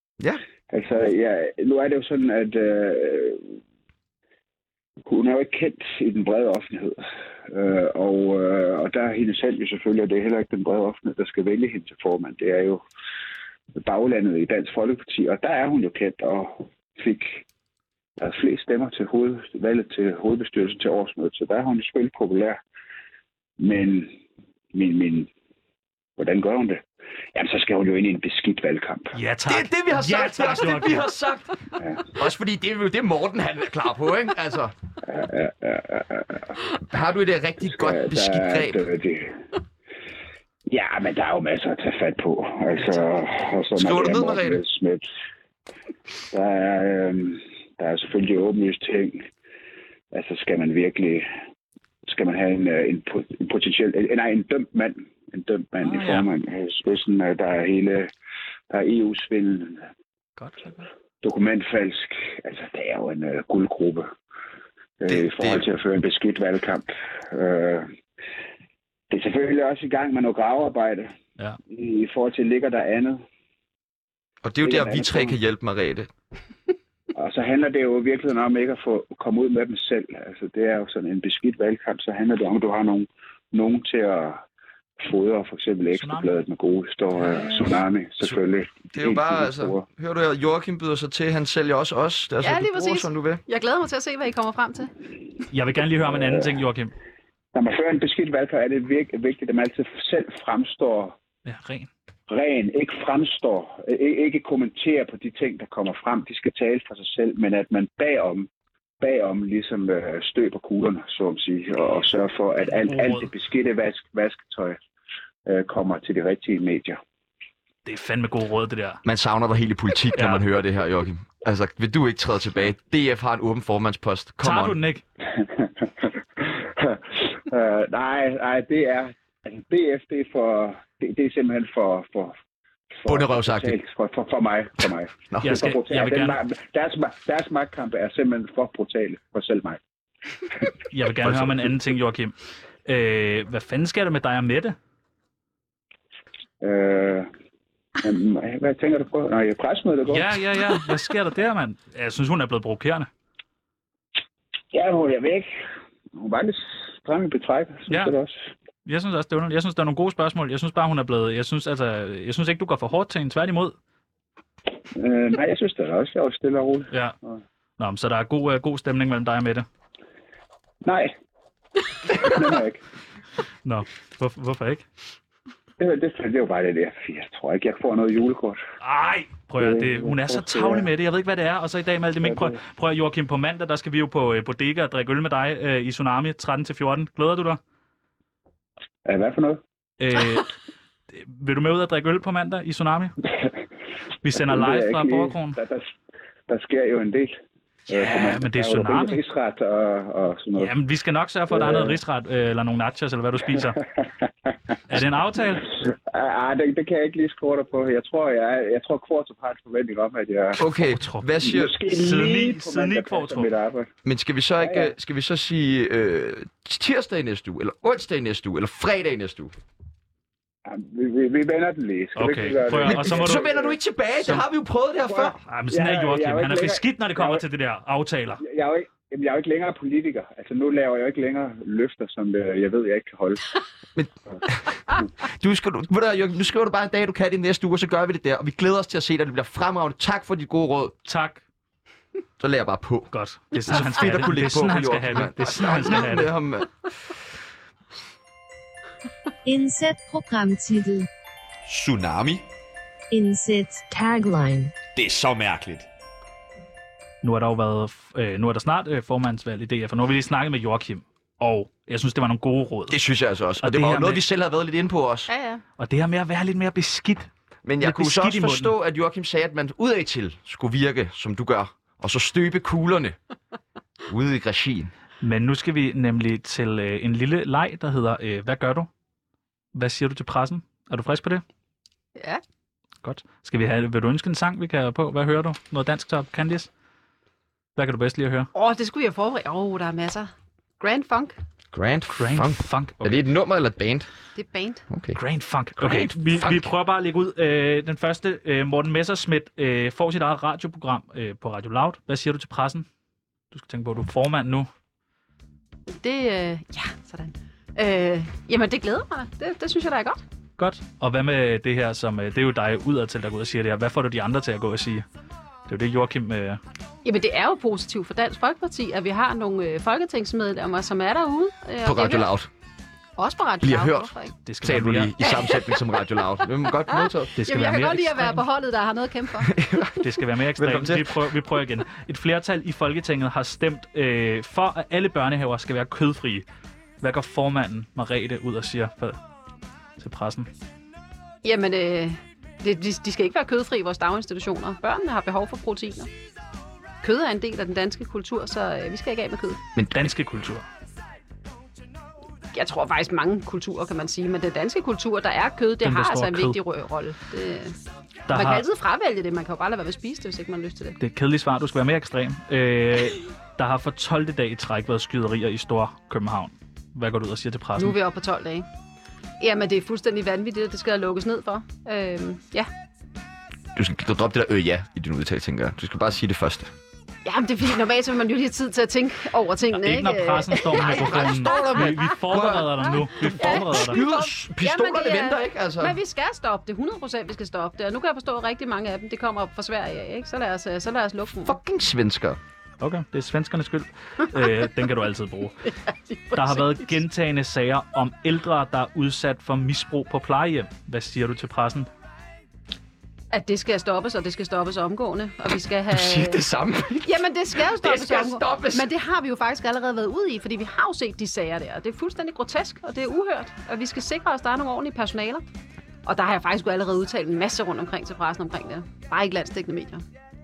Ja. Altså, ja, nu er det jo sådan, at øh, hun er jo ikke kendt i den brede offentlighed. Øh, og, øh, og der er hende selv jo selvfølgelig, og det er heller ikke den brede offentlighed, der skal vælge hende til formand. Det er jo baglandet i Dansk Folkeparti, og der er hun jo kendt og fik der er flest stemmer til hoved, valget til hovedbestyrelsen til årsmødet, så der er hun selvfølgelig populær. Men min, min Hvordan gør hun det? Jamen, så skal hun jo ind i en beskidt valgkamp. Ja, tak. Det er det, vi har Ja, sagt. det er tak, også det, Joachim. vi har sagt. Også fordi det er jo det, Morten han er klar på, ikke? Altså. Har du et øh, rigtig godt beskidt greb? Der, øh, er- det, ja, men der er jo masser at tage fat på. Altså, og så Skriver når du det er ned, Morten Merete? Messerschmidt, Der er, øhm, der er selvfølgelig åbenlyst ting. Altså, skal man virkelig... Skal man have en, øh, en, po- en potentiel... En, nej, en dømt mand. En dømt mand Ah, ah, i ja. formand. Ja. Spidsen, øh, der er hele... Der er E EU-svindel, Godt, så godt. dokumentfalsk. Altså, det er jo en øh, guldgruppe øh, Det- i forhold det- til at føre en beskidt valgkamp. Øh, det er selvfølgelig også i gang med noget gravearbejde. Ja. I, i forhold til, ligger der andet? Og det er jo Det er der, en vi anden tre form. kan hjælpe Mariette. Og så handler det jo i virkeligheden om ikke at få komme ud med dem selv. Altså, det er jo sådan en beskidt valgkamp, så handler det om, at du har nogen, nogen til at fodre for eksempel ekstrabladet med gode historier, ja. tsunami selvfølgelig. Det er jo Helt bare, vildt altså, store. hører du, at Joachim byder sig til, han sælger også os. Det er altså, Ja, du lige bruger, præcis. som du vil. Jeg glæder mig til at se, hvad I kommer frem til. Jeg vil gerne lige høre om en anden ting, Joachim. Når man fører en beskidt valgkamp, er det virke, vigtigt, at man altid selv fremstår Ja, ren. ren, ikke fremstår, ikke, ikke kommenterer på de ting, der kommer frem. De skal tale for sig selv, men at man bagom, bagom ligesom øh, støber kuglerne, så at sige, og, og sørger for, at alt, alt det beskidte vask, vasketøj øh, kommer til de rigtige medier. Det er fandme god råd, det der. Man savner dig helt i politik, når Ja. man hører det her, Joachim. Altså, vil du ikke træde tilbage? DF har en åben formandspost. Kom Tager du on. den ikke? øh, nej, nej, det er, altså DF, det er, for, det, det er simpelthen for, for, for, Bonderøvsagtigt. brutalt for, for, for mig. For mig. Nå. Det er Jeg skal, for brutalt. jeg vil Den gerne, mag- deres, ma- deres magtkamp er simpelthen for brutale for selv mig. jeg vil gerne høre om en anden ting, Joachim. Øh, hvad fanden sker der med dig og Mette? Øh, jamen, hvad tænker du på? Nej, pressemødet går. Ja, ja, ja. Hvad sker der der, mand? Jeg synes, hun er blevet provokerende. ja hun er væk. Hun var lidt stram i betræk, synes Ja. ja. jeg da også. Jeg synes også, det er underligt. Jeg synes, der er nogle gode spørgsmål. Jeg synes bare, hun er blevet... Jeg synes, altså, jeg synes ikke, du går for hårdt til hende. Tværtimod. Øh, nej, jeg synes det er også. Jeg var stille og roligt. Ja. Nå, men så der er god, øh, god stemning mellem dig og Mette. Nej, det mener jeg ikke. Nå, hvor, hvorfor ikke? Det, det, det, er jo bare det der. Jeg tror ikke, jeg får noget julekort. Ej, prøv at høre, det, hun er så tavlig med det. Jeg ved ikke, hvad det er. Og så i dag med alt det mink. Prøv, prøv at høre, Joachim, på mandag, der skal vi jo på øh, bodega og drikke øl med dig øh, i Tsunami 13-14. Glæder du dig? Øh, hvad for noget? Øh, vil du med ud og drikke øl på mandag i Tsunami? Vi sender Det ved live jeg fra ikke lige. Borgerkronen. Der, der, der sker jo en del. Ja, Øh, for man- men det er der jo tsunami. rimelig Rigsret og, og sådan noget. Jamen, vi skal nok sørge for, at der er noget risret, øh, eller nogle nachos, eller hvad du spiser. Er det en aftale? Ah, ah, det, det, kan jeg ikke lige score dig på. Jeg tror, jeg, jeg tror Kvartrup har en forventning om, at jeg Okay, Kvartrup. hvad siger måske Siden i- lige på siden i mandag passer Kvartrup. mit arbejde. Men skal vi så ikke, Ja, ja, ja. ja. skal vi så sige øh, tirsdag i næste uge, eller onsdag i næste uge, eller fredag i næste uge? Jamen, Vi, vi, vi vender den lige. Skal vi Okay, ikke gøre prøv at- det? og så må Så, så du- vender du ikke tilbage, så- det har vi jo prøvet det her Prøv at- før. Ej, men sådan Ja, er jeg er Joachim. jo Han er ikke beskidt, når det kommer længere- til det der aftaler. Jeg er jo ikke, jamen, jeg er jo ikke længere politiker. Altså, nu laver jeg jo ikke længere løfter, som øh, jeg ved, jeg ikke kan holde. Du skal, du, ved du, hvad, Jørgen, nu skriver du bare en dag, du kan det i næste uge, og så gør vi det der, og vi glæder os til at se dig, det bliver fremragende. Tak for dit gode råd. Tak. Så lærer jeg bare på. Godt. Det er sådan, han skal have det. Det er Læg sådan, på, han skal Joachim, have det. mand. Det er sådan, han skal have det. Med ham, mand. Inset Programmtitel. Tsunami? Inset Tagline. Det er så mærkeligt. Nu har der jo været, øh, nu er der snart øh, formandsvalg i DF, og nu har vi lige snakket med Joachim. Og jeg synes, det var nogle gode råd. Det synes jeg altså også. Og, Og det, det var jo her noget, med- vi selv havde været lidt inde på os. Ja, ja. Og det her med at være lidt mere beskidt. Men jeg lidt kunne så beskidt i også munden. forstå, at Joachim sagde, at man udad til skulle virke, som du gør, og så støbe kuglerne ude i regien. Men nu skal vi nemlig til øh, en lille leg, der hedder, øh, hvad gør du? Hvad siger du til pressen? Er du frisk på det? Ja. Godt. Skal vi have, vil du ønske en sang, vi kan have på? Hvad hører du? Noget dansk top, Candice? Hvad kan du bedst lide at høre? Åh, det skulle jeg forberede. Åh, oh, der er masser. Grand Funk, Grand, Grand Funk. Funk. Er det et nummer eller et band? det er band. Okay. Grand Funk. Okay, Grand vi, Funk. vi prøver bare at lægge ud. Øh, den første, øh, Morten Messerschmidt, øh, får sit eget radioprogram øh, på Radio Loud. Hvad siger du til pressen? Du skal tænke på, at du er formand nu. Det, øh, ja, sådan. Øh, jamen, det glæder mig. Det, det synes jeg, der er godt. Godt. Og hvad med det her, som øh, det er jo dig udadtil, der går ud og siger det her. Hvad får du de andre til at gå og sige? Det er jo det, Joachim... Øh, Jamen, det er jo positivt for Dansk Folkeparti, at vi har nogle øh, folketingsmedlemmer, som er derude. Øh, På og Radio det, Loud. Også på Radio bliver Loud, hørt. hvorfor ikke? Det skal sagde du være lige i sammensætning som Radio Loud. Det er godt modtaget. Det skal Jamen, være jeg kan mere godt lide at være ekstremt. på holdet, der har noget at kæmpe for. Det skal være mere Velkommen ekstremt. til. Vi prøver, vi prøver igen. Et flertal i Folketinget har stemt øh, for, at alle børnehaver skal være kødfrie. Hvad går formanden Marete ud og siger for, til pressen? Jamen, øh, det, de, de skal ikke være kødfri i vores daginstitutioner. Børnene har behov for proteiner. Kød er en del af den danske kultur, så øh, vi skal ikke af med kød. Men danske kultur. Jeg tror faktisk mange kulturer, kan man sige, men den danske kultur, der er kød, det Den har består altså af en kød. vigtig ro- rolle. Det, Der man har... kan altid fravælge det, man kan jo bare lade være med at spise det, hvis ikke man har lyst til det. Det er et kedeligt svar. Du skal være mere ekstrem. Øh, der har for 12. dag i træk været skyderier i Stor København. Hvad går du ud og siger til Nu pressen? er vi oppe på 12 dage. Jamen, det er fuldstændig vanvittigt, og det skal der lukkes ned for. Øhm, ja. Du skal du droppe det der øh ja i din udtalelse, tænker jeg. Du skal bare sige det første. Jamen, det er fordi, normalt så vil man jo lige have tid til at tænke over tingene, Ikke når pressen står med mikrofonen. Vi, vi forbereder dig nu. Vi forbereder dig. Skyder, pistolerne det er- venter ikke, altså. Men vi skal stoppe det. 100% vi skal stoppe det. Og nu kan jeg forstå, at rigtig mange af dem, det kommer fra Sverige af, ikke? Så lad os, øh, så lad os lukke dem. Fucking svensker. Okay, det er svenskernes skyld. øh, den kan du altid bruge. Der har været gentagende sager om ældre, der er udsat for misbrug på plejehjem. Hvad siger du til pressen? At det skal stoppes, og det skal stoppes omgående. Og vi skal have... Du siger det samme. Jamen, det skal jo stoppes. skal omgående. stoppes. Men det har vi jo faktisk allerede været ude i, fordi vi har jo set de sager der. Og det er fuldstændig grotesk, og det er uhørt. Og vi skal sikre os, at der er nogle ordentlige personaler. Og der har jeg faktisk jo allerede udtalt en masse rundt omkring til pressen omkring det. Bare ikke landstækkende medier.